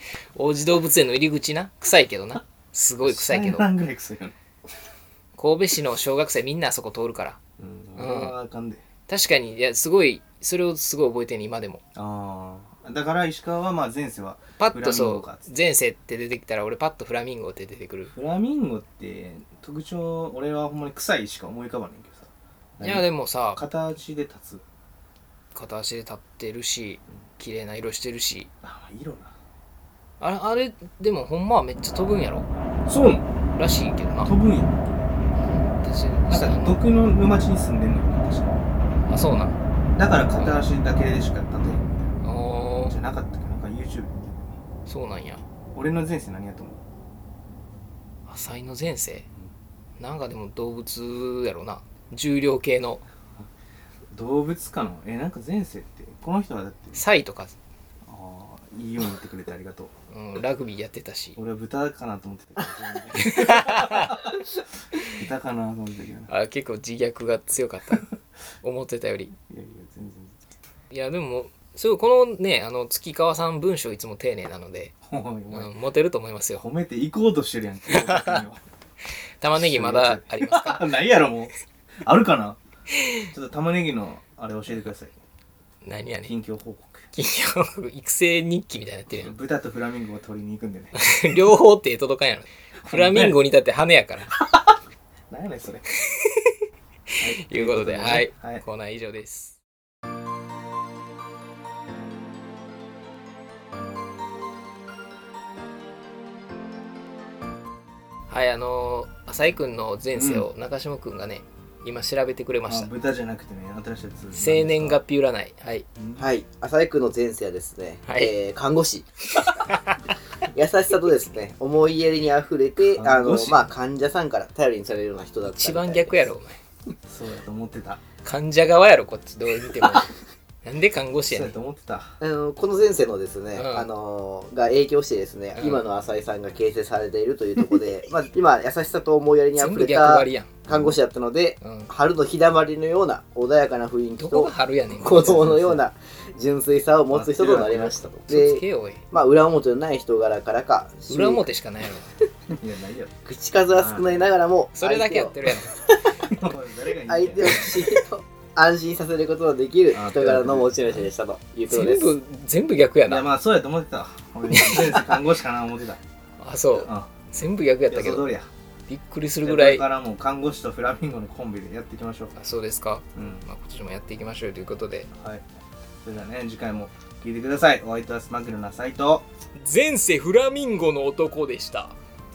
王子動物園の入り口な臭いけどなすごい臭いけど3ぐらい臭いよね神戸市の小学生みんなあそこ通るからうんうんあーあかんで確かにいやすごいそれをすごい覚えてるね今でもああだから石川はまあ前世はパッとフラミンそゴうかっつって前世って出てきたら俺パッとフラミンゴって出てくるフラミンゴって特徴俺はほんまに臭いしか思い浮かばないけどさいやでもさ片足で立つ片足で立ってるし綺麗な色してるしああ色なあれあれでもほんまはめっちゃ飛ぶんやろそうなのらしいけどな飛ぶんや私なんあかの毒の沼地に住んでんのよ確かあそうなんだから片足だけでしか立てないあじゃなかったっけなんか YouTube みたいなーそうなんや俺の前世何やと思う浅井の前世なんかでも動物やろな重量系の動物かなえなんか前世ってこの人はだってサイとか、ああいいように言ってくれてありがとううん、ラグビーやってたし俺は豚かなと思ってたけど豚かなと思ってたけどないあ結構自虐が強かった 思ってたよりやいや全然いやでもすごいこのねあの月川さん文章いつも丁寧なので、おいおういん、モテると思いますよ褒めていこうとしてるやんけ 玉ねぎまだあり ますかないやろもうあるかなちょっと玉ねぎのあれ教えてください何やねん近況報告金曜育成日記みたいになってるや豚とフラミンゴを取りに行くんでねん 両方手届かんやろフラミンゴにだって羽やから何やねんそれと いうことで、とはいいう、ことでねはいコーナー以上です。はい、あのー浅井君の前世を中島君がね、今調べてくれましあた。豚じゃなくてね新しいやつ生年月日占い。はい。はい、浅井君の前世はですね、はいえー看護師。 優しさとですね、思いやりにあふれて、あ看護の師、まあ、患者さんから頼りにされるような人だった一みたいです番逆やろ、お。前。そうやと思ってた患者側やろ、こっちどう見て も。なんで看護師そやねうやん。と思ってたあのこの前世のですね、うんあのが影響してですね、うん今の浅井さんが形成されているというところ で、まあ、今優しさと思いやりにあ全ふ部れ逆た張りやん。看護師だったので、うん。春の日だまりのような穏やかな雰囲気どことが春やねん。子供のような純粋さを持つ人となりましたと。嘘つけで、よ、おい。まあ、裏表のない人柄からか、裏表しかないやろ。いやないよ口数は少ないながらもそれだけやってるやん。誰が言っ相手を相手を不思議と安心させることのできるあ人柄の持ち主でしたということで全す部全部逆やいやなまあそうやと思ってた俺先生看護師かな思ってたあそううん全部逆やっ予たけ想ど通りやびっくりするぐらいこれあからもう看護師とフラミンゴのコンビでやっていきましょうそうですか、うんまあ、今年もやっていきましょうということではいそれではね次回も聞いてくださいお相手はスマッグルなサイト前世フラミンゴの男でした